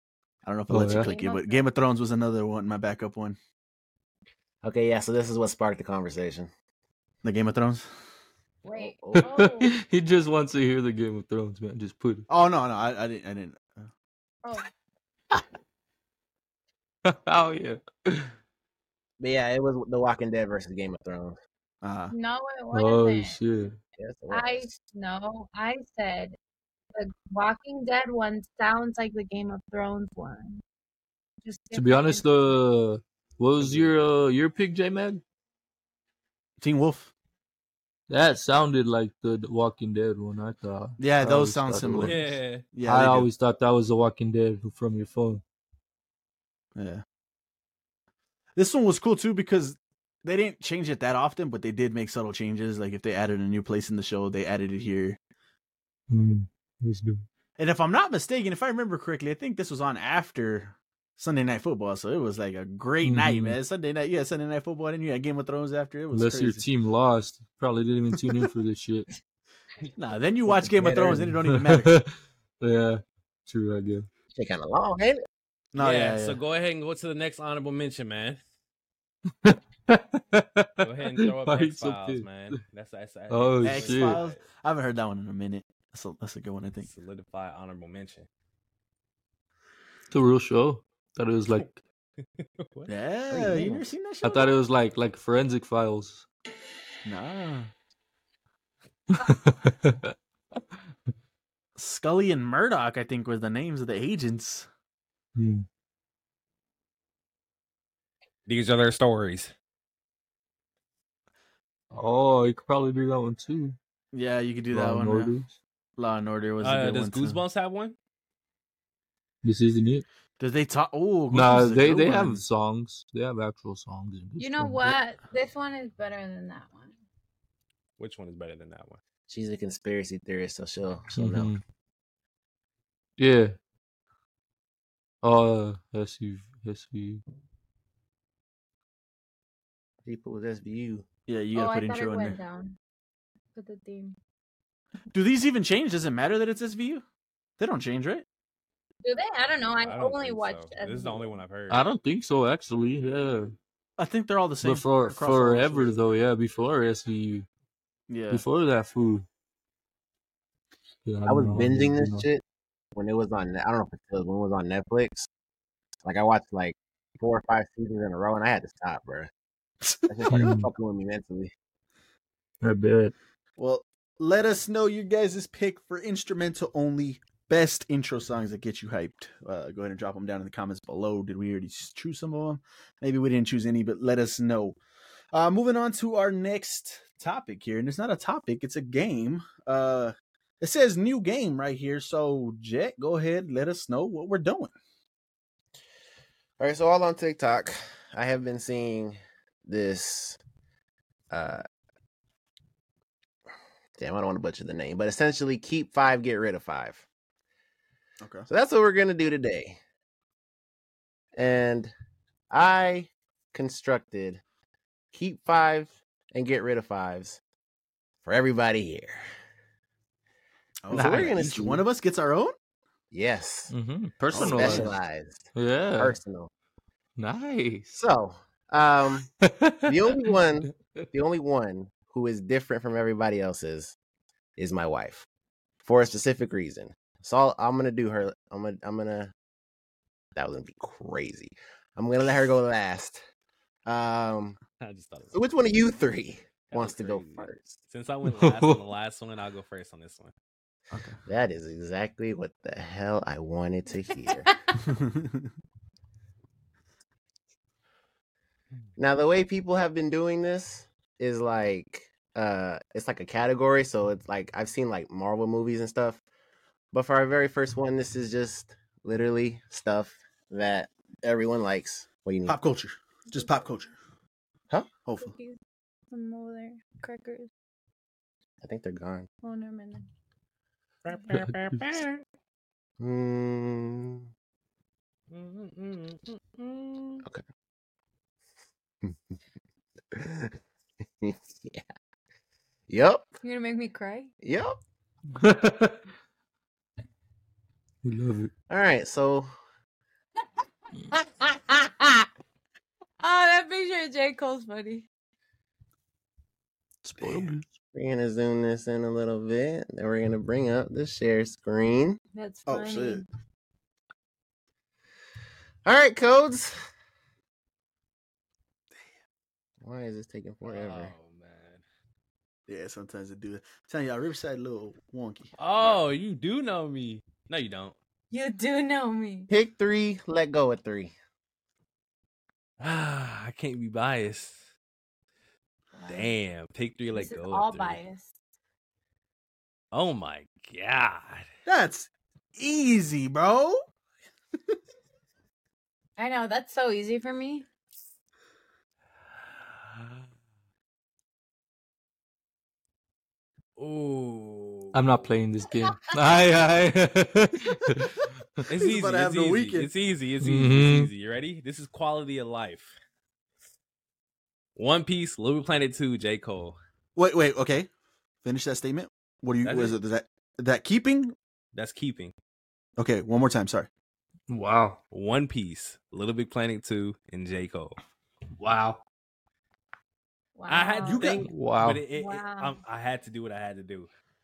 I don't know if it Oh, lets yeah? you click it, but Game of Thrones was another one, my backup one. okay, yeah. So this is what sparked the conversation. The Game of Thrones. Wait. Oh, Oh, he just wants to hear the Game of Thrones, man. Just put it. Oh no, no, I, I didn't, I didn't. uh, oh. oh yeah. But yeah, it was The Walking Dead versus Game of Thrones. Uh, No, it Oh wasn't. shit. Yes, it was. I no, I said the Walking Dead one sounds like the Game of Thrones one. Just To be honest, the what was your uh, your pick, J Mag? Teen Wolf. That sounded like the the Walking Dead one. I thought. Yeah, I those always sound thought it similar. was. yeah. Yeah, I they do. always thought that was the Walking Dead from your phone. Yeah. This one was cool too because they didn't change it that often, but they did make subtle changes. Like if they added a new place in the show, they added it here. Mm, let's do. it. And if I'm not mistaken, if I remember correctly, I think this was on after Sunday Night Football, so it was like a great night, Mhm. man. Sunday night, yeah, Sunday Night Football, and you had Game of Thrones after. It was Unless your crazy. team lost, probably didn't even tune in for this shit. Nah, then you watch Game of Better. Thrones, and it don't even matter. yeah, true. I guess. Shit, kind of long, ain't it? No, yeah, yeah, So go ahead and go to the next honorable mention, man. Go Go ahead and throw Why up are you X so Files, pissed? man. That's that's, that's Oh, that's- shit. X-Files? I haven't heard that one in a minute. That's a that's a good one, I think. Solidify honorable mention. It's a real show. Thought it was like What? Yeah, you damn. never seen that shit? I thought it was like like Forensic Files. Nah. Scully and Murdoch, I think, were the names of the agents. These are their stories. oh, you could probably do that one too. Yeah, you could do that Law one. and yeah. Order. Law and Order was a Uh, good does one. too. Goosebumps have one? This isn't it. Does they talk? Oh, Nah, Goosebumps is a they good they one. have songs. They have actual songs. in You know Goosebumps. what? This one is better than that one. Which one is better than that one? She's a conspiracy theorist, so she'll she'll know. Mm-hmm. Mhm. mm-hmm. Yeah. Uh, SU, SU. People with SVU. Yeah, you gotta oh, put I thought it intro in went there. down. Put the theme. Do these even change? Does it matter that it's SVU? They don't change, right? Do they? I don't know. I, don't only think so. watched. This is the only one I've heard. I don't think so, actually. Yeah, I think they're all the same. but for across all the forever shows. though. Yeah, before SVU, Yeah. before that food. I was binging this shit when it was on. I don't know if it was when it was on Netflix. Like I watched like four or five seasons in a row, and I had to stop, bro. That's just like Mm-hmm. Hmm. fucking with me mentally. I bet. well, let us know your guys' pick for instrumental only best intro songs that get you hyped. Uh, go ahead and drop them down in the comments below. Did we already s- choose some of them? Maybe we didn't choose any, but let us know. Uh, moving on to our next topic here, and it's not a topic; it's a game. Uh, it says new game right here. So, Jet, go ahead, let us know what we're doing. All right, so all on TikTok, I have been seeing this. uh Damn, I don't want to butcher the name, but essentially, keep five, get rid of five. Okay. So that's what we're gonna do today. And I constructed keep five and get rid of fives for everybody here. Oh, Nah, we're gonna each see. one of Mm, us gets our own. Yes. Mm-hmm. Personal. Specialized. Yeah. Personal. Nice. So um the only one the only one who is different from everybody else's is my wife. For a specific reason. So I'll, I'm gonna do her I'm gonna I'm gonna that was gonna be crazy. I'm gonna let her go last. Um I just thought. It So which one of you three that wants was to go crazy. first? Since I went last on the last one, I'll go first on this one. That is exactly what the hell I wanted to hear. now the way people have been doing this is like uh it's like a category, so it's like I've seen like Marvel movies and stuff. But for our very first one, this is just literally stuff that everyone likes. What do you need? pop culture, just pop culture. Huh? Hopefully. Cookies, some over there, crackers, I think they're gone. oh, never mind then. Mm, yeah. Yep. You're gonna make me cry. Yep. we love it. All right. So oh, that picture of J Cole's funny. Spoilers. We're gonna zoom this in a little bit. Then we're gonna bring up the share screen. That's Oh, funny. shit. All right, codes. Why is this taking forever? Oh, Yeah, sometimes I do that. I'm telling y'all, Riverside a little wonky. Oh, you do know me. No, you don't. You do know me. Pick three. Let go of three. Ah, I can't be biased. Damn, pick three, let this go. is of all three. biased. Oh my god. That's easy, bro. I know that's so easy for me. Ooh. I'm not playing this game. Aye, aye. It's He's easy. about to it's, have the easy. weekend. it's easy. It's easy. Mhm. It's easy. You ready? This is quality of life. One Piece, Little Big Planet 2, J. Cole. Wait, wait, okay. Finish that statement. What do you That's was it. it? Is that is that keeping? That's keeping. Okay, one more time. Sorry. wow. One Piece, Little Big Planet 2, and J. Cole. Wow. Wow. I had You to got- think, Wow. but it, it, it- Wow. um, I had to do what I had to do.